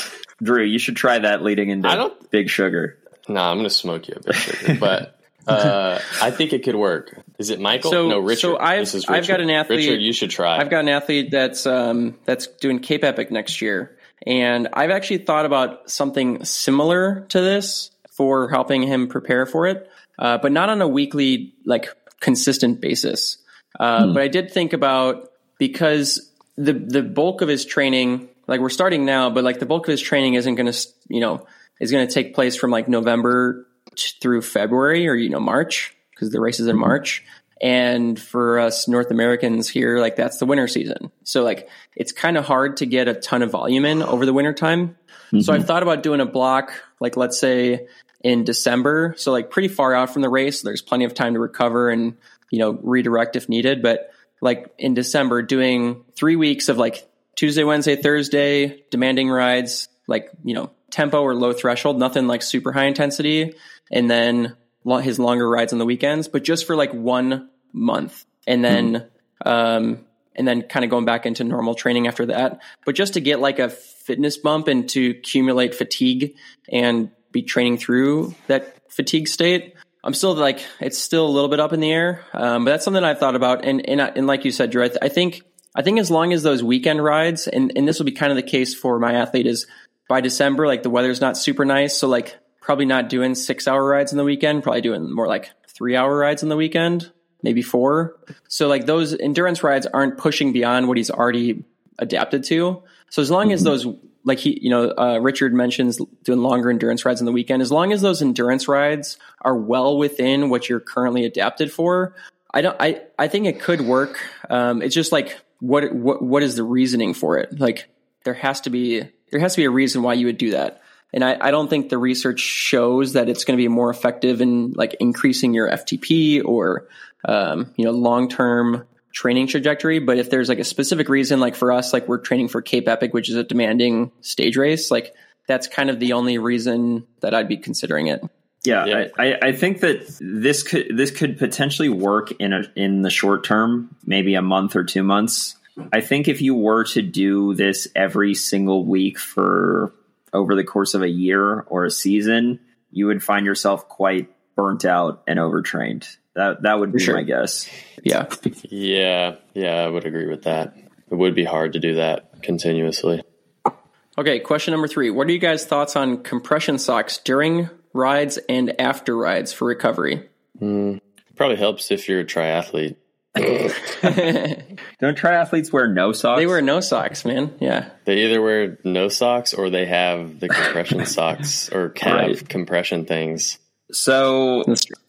Drew, you should try that leading into I don't- Big Sugar. No, I'm gonna smoke you a bit, sugar, but uh, I think it could work. Is it Michael? So- no, Richard. so I've- This is I've got an athlete- Richard, you should try. I've got an athlete that's um, that's doing Cape Epic next year, and I've actually thought about something similar to this for helping him prepare for it, uh, but not on a weekly, like consistent basis. Uh, But I did think about because the the bulk of his training, like we're starting now, but like the bulk of his training isn't going to, you know, is going to take place from like November through February or you know March because the race is in mm-hmm. March. And for us North Americans here, like that's the winter season. So like it's kind of hard to get a ton of volume in over the winter time. So I've mm-hmm. thought about doing a block, like let's say in December. So like pretty far out from the race. There's plenty of time to recover and, you know, redirect if needed. But like in December, doing three weeks of like Tuesday, Wednesday, Thursday, demanding rides, like, you know, tempo or low threshold, nothing like super high intensity. And then his longer rides on the weekends, but just for like one month. And then, um, and then kind of going back into normal training after that. But just to get like a fitness bump and to accumulate fatigue and be training through that fatigue state. I'm still like it's still a little bit up in the air, um, but that's something I've thought about. And and, and like you said, Drew, I, th- I think I think as long as those weekend rides, and and this will be kind of the case for my athlete, is by December, like the weather's not super nice, so like probably not doing six hour rides in the weekend, probably doing more like three hour rides in the weekend, maybe four. So like those endurance rides aren't pushing beyond what he's already adapted to. So as long as those, like he, you know, uh, Richard mentions doing longer endurance rides on the weekend, as long as those endurance rides are well within what you're currently adapted for, I don't, I, I think it could work. Um, it's just like, what, what, what is the reasoning for it? Like there has to be, there has to be a reason why you would do that. And I, I don't think the research shows that it's going to be more effective in like increasing your FTP or, um, you know, long term training trajectory. But if there's like a specific reason, like for us, like we're training for Cape Epic, which is a demanding stage race, like that's kind of the only reason that I'd be considering it. Yeah, Yeah. I, I- I think that this could this could potentially work in a in the short term, maybe a month or two months. I think if you were to do this every single week for over the course of a year or a season, you would find yourself quite burnt out and overtrained. That that would be sure. my guess. Yeah. yeah, yeah, I would agree with that. It would be hard to do that continuously. Okay. Question number three. What are you guys' thoughts on compression socks during rides and after rides for recovery? Hmm. Probably helps if you're a triathlete. Don't triathletes wear no socks? They wear no socks, man. Yeah. They either wear no socks or they have the compression socks or calf Right. compression things. so